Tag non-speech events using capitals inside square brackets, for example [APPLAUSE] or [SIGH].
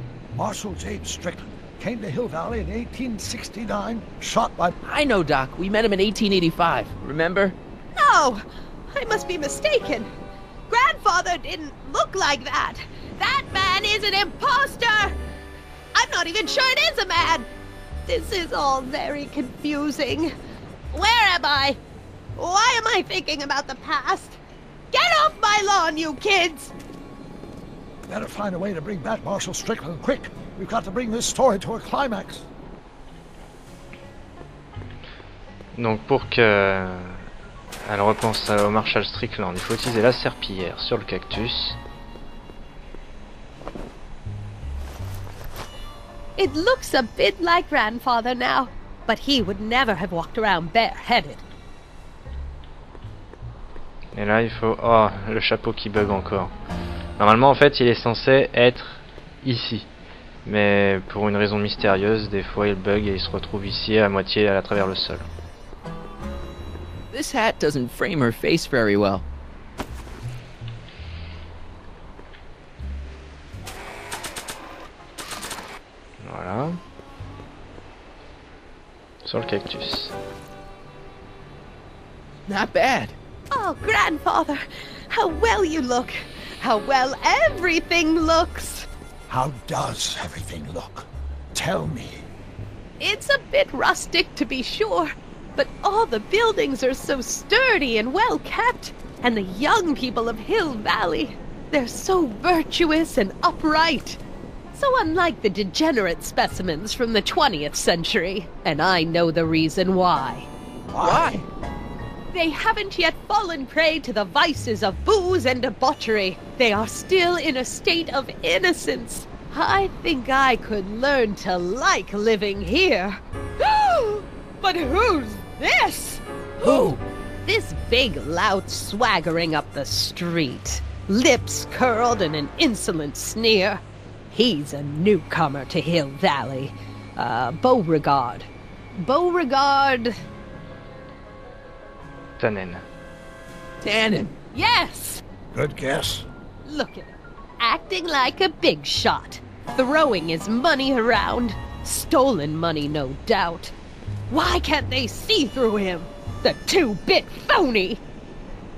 Marshal James Strickland came to Hill Valley in 1869, shot by. I know, Doc. We met him in 1885. Remember? No! I must be mistaken. Grandfather didn't look like that. That man is an impostor! I'm not even sure it is a man! This is all very confusing. Where am I? Why am I thinking about the past? Get off my lawn, you kids! Better find a way to bring back Marshal Strickland quick. We've got to bring this story to a climax. Donc pour que elle repense au Marshal Strickland, il faut utiliser la serpillière sur le cactus. It looks a bit like grandfather now, but he would never have walked around bareheaded. Et là il faut... Oh, le chapeau qui bug encore. Normalement en fait il est censé être ici. Mais pour une raison mystérieuse, des fois il bug et il se retrouve ici à moitié à travers le sol. This hat doesn't frame her face very well. Voilà. Sur le cactus. Not bad. Oh, grandfather, how well you look! How well everything looks! How does everything look? Tell me. It's a bit rustic to be sure, but all the buildings are so sturdy and well kept, and the young people of Hill Valley, they're so virtuous and upright. So unlike the degenerate specimens from the 20th century, and I know the reason why. Why? They haven't yet fallen prey to the vices of booze and debauchery. They are still in a state of innocence. I think I could learn to like living here. [GASPS] but who's this? Who? This big lout swaggering up the street, lips curled in an insolent sneer. He's a newcomer to Hill Valley. Uh, Beauregard. Beauregard. Tannen. Tannen. Yes! Good guess. Look at him, acting like a big shot, throwing his money around. Stolen money, no doubt. Why can't they see through him? The two bit phony!